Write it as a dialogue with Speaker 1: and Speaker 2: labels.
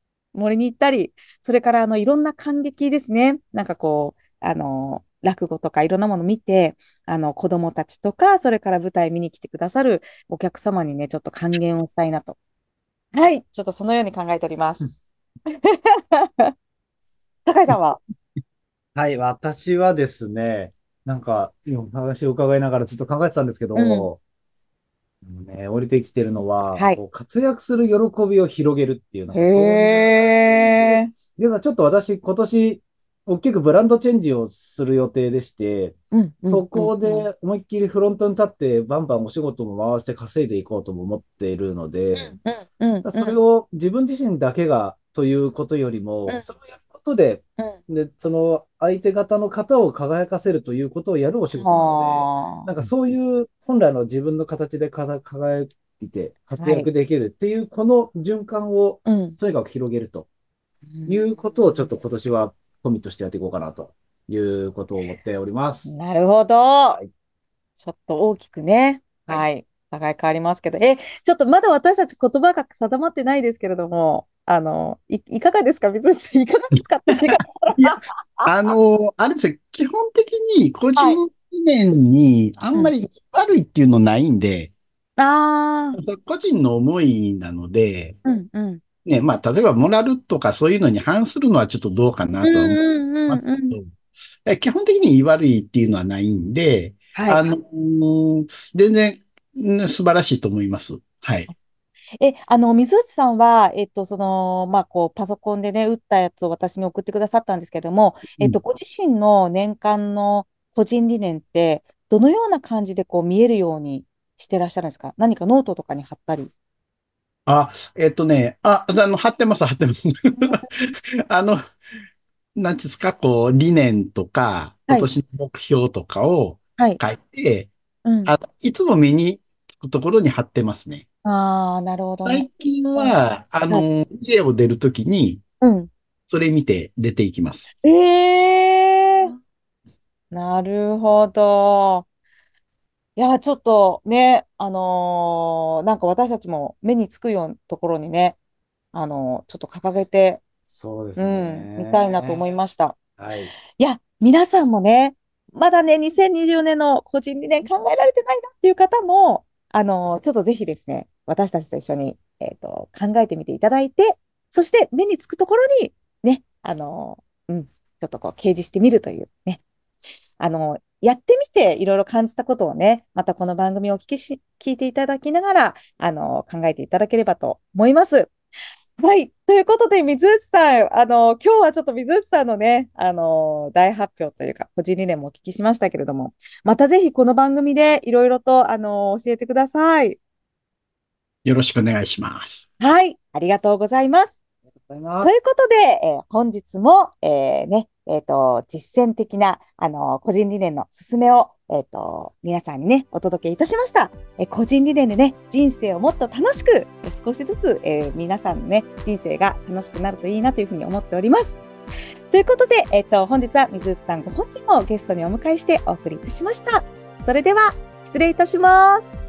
Speaker 1: 森に行ったり、それから、あの、いろんな感激ですね。なんかこう、あのー落語とかいろんなもの見て、あの、子供たちとか、それから舞台見に来てくださるお客様にね、ちょっと還元をしたいなと。はい、ちょっとそのように考えております。 高井さんは
Speaker 2: はい、私はですね、なんか、今お話を伺いながらずっと考えてたんですけど、ね、降りてきてるのは、
Speaker 1: はい
Speaker 2: こう活躍する喜びを広げるっていうのが、そういう
Speaker 1: へー。
Speaker 2: 皆さんちょっと私、今年、大きくブランドチェンジをする予定でして、
Speaker 1: うんうん
Speaker 2: そこ
Speaker 1: うん
Speaker 2: で思いっきりフロントに立って、バンバンお仕事も回して稼いでいこうとも思っているので、
Speaker 1: うんうん
Speaker 2: だからそれを自分自身だけがということよりも
Speaker 1: うん、
Speaker 2: それをやることで、
Speaker 1: うん
Speaker 2: で、その相手方の方を輝かせるということをやるお仕事なの
Speaker 1: は
Speaker 2: で、
Speaker 1: あ
Speaker 2: なんかそういう本来の自分の形でかた輝いて活躍できるっていう、この循環を
Speaker 1: うん
Speaker 2: とにかく広げるということをちょっと今年はコミットしてやっていこうかなということを思っております。
Speaker 1: なるほど。
Speaker 2: い
Speaker 1: ちょっと大きくね。
Speaker 2: はい
Speaker 1: はい。互い変わりますけど。え、ちょっとまだ私たち言葉が定まってないですけれども、あの、い、いかがですか水口いかがですかって言い方したら
Speaker 3: いやあの、あれですね、基本的に個人理念にあんまり悪いっていうのないんで、
Speaker 1: あー
Speaker 3: それ個人の思いなので、
Speaker 1: うんうん。
Speaker 3: ね、まあ、例えばモラルとかそういうのに反するのはちょっとどうかなとは思
Speaker 1: うん
Speaker 3: い
Speaker 1: うんうんう
Speaker 3: ますけ
Speaker 1: ん。
Speaker 3: ど、え基本的に言い悪いっていうのはないんで、
Speaker 1: は
Speaker 3: あ
Speaker 1: い。
Speaker 3: の全然、うん素晴らしいと思います。はい。
Speaker 1: え、あの、水内さんは、えっと、その、まあ、こう、パソコンでね、打ったやつを私に送ってくださったんですけども、えっと、ご自身の年間の個人理念って、どのような感じでこう見えるようにしてらっしゃるんですか何かノートとかに貼ったり。
Speaker 3: あ、えっとね、あ、あの、貼ってます、貼っ てます。あの、なんていうんですか、こう、理念とか、
Speaker 1: はい
Speaker 3: 今年の目標とかを
Speaker 1: はい。
Speaker 3: 書いて、
Speaker 1: うん。
Speaker 3: あの、いつも目につくところに貼ってますね。
Speaker 1: ああ、なるほどね。
Speaker 3: 最近は、あの、家を出るときに、
Speaker 1: うん。
Speaker 3: それ見て出ていきます。
Speaker 1: ええなるほど。いや、ちょっとね、あのーなんか私たちも目につくようなところにね、あのーちょっと掲げて、
Speaker 2: そうです
Speaker 1: うん、
Speaker 2: ね。
Speaker 1: 見たいなと思いました。
Speaker 2: はい。
Speaker 1: いや、皆さんもね、まだね、2024年の個人理念考えられてないなっていう方も、あの、ちょっとぜひですね、私たちと一緒に、えっと、考えてみていただいて、そして目につくところに、ね、あの、うん、ちょっとこう、掲示してみるというね。あの、やってみていろいろ感じたことをね、またこの番組をお聞きし、聞いていただきながら、あの、考えていただければと思います。はい。ということで、水内さん、あの、今日はちょっと水内さんのね、あの、大発表というか、個人理念もお聞きしましたけれども、またぜひこの番組でいろいろと、あの、教えてください。
Speaker 3: よろしくお願いします。
Speaker 1: はい。ありがとうございます。
Speaker 2: という
Speaker 1: ことで、えー、本日も、えー、ね、えっ、ー、と、実践的な、あの、個人理念の勧めを、えっ、と、皆さんにね、お届けいたしました。え個人理念でね、人生をもっと楽しく、少しずつ、え皆さんのね、人生が楽しくなるといいなというふうに思っております。ということで、えっ、と、本日は水内さんご本人をゲストにお迎えしてお送りいたしました。それでは、失礼いたします。